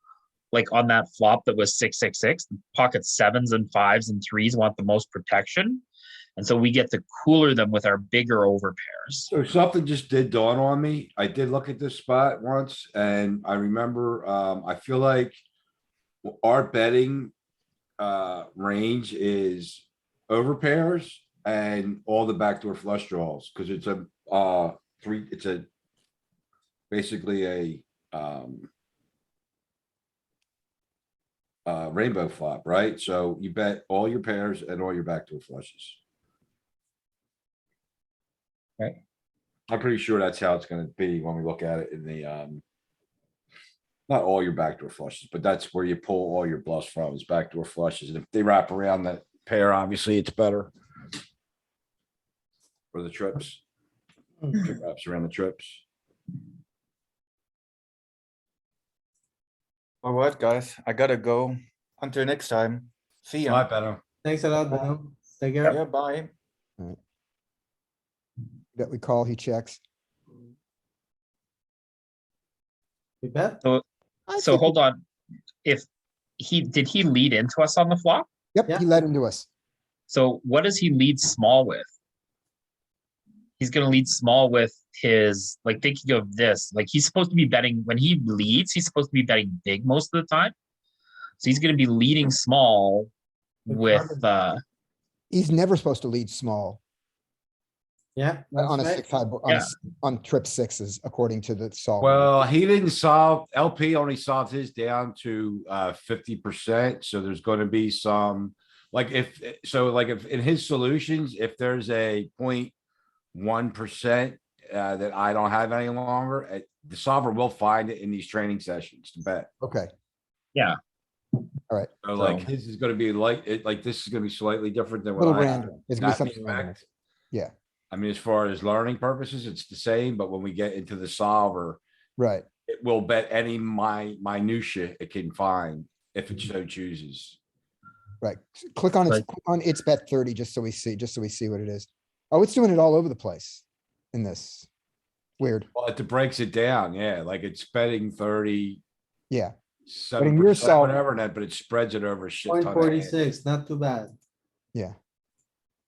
Like on that flop that was six six six, pocket sevens and fives and threes want the most protection. And so we get to cooler them with our bigger over pairs. So something just did dawn on me. I did look at this spot once and I remember, um, I feel like our betting uh, range is over pairs and all the backdoor flush draws, because it's a, uh, three, it's a basically a, um, uh, rainbow flop, right? So you bet all your pairs and all your backdoor flushes. Right. I'm pretty sure that's how it's gonna be when we look at it in the, um, not all your backdoor flushes, but that's where you pull all your bluffs from is backdoor flushes. And if they wrap around that pair, obviously it's better. For the trips. Trip Wraps around the trips. All right, guys, I gotta go. Until next time. See ya. better. Thanks a lot, Bono. Take care. Yeah, bye. that we call, he checks. We bet. I So think- hold on. If he did he lead into us on the flop? Yep, Yeah. he led into us. So what does he lead small with? He's gonna lead small with his like thinking of this. Like he's supposed to be betting when he leads, he's supposed to be betting big most of the time. So he's gonna be leading small with uh He's never supposed to lead small uh, Yeah. on a that's six right. high, bo- on, a Yeah. s- on trip sixes, according to the solver. Well, he didn't solve, LP only solved his down to uh fifty percent, so there's gonna be some. Like if, so like if in his solutions, if there's a point one percent uh that I don't have any longer, eh, the solver will find it in these training sessions to bet. Okay, So like So- his is gonna be like, it like this is gonna be slightly different than what little I have. random. It's in gonna be that something random. respect. Yeah. I mean, as far as learning purposes, it's the same, but when we get into the solver, Right, it will bet any my minutia it can find if it so chooses. right. S- Click on its, Right. click on its bet thirty, just so we see, just so we see what it is. Oh, it's doing it all over the place in this. Weird. Well, it breaks it down, yeah, like it's betting thirty, Yeah, seven you're percent, solving- whatever, and that, but it spreads it over a shit Point ton of hands. forty-six, not too bad. yeah.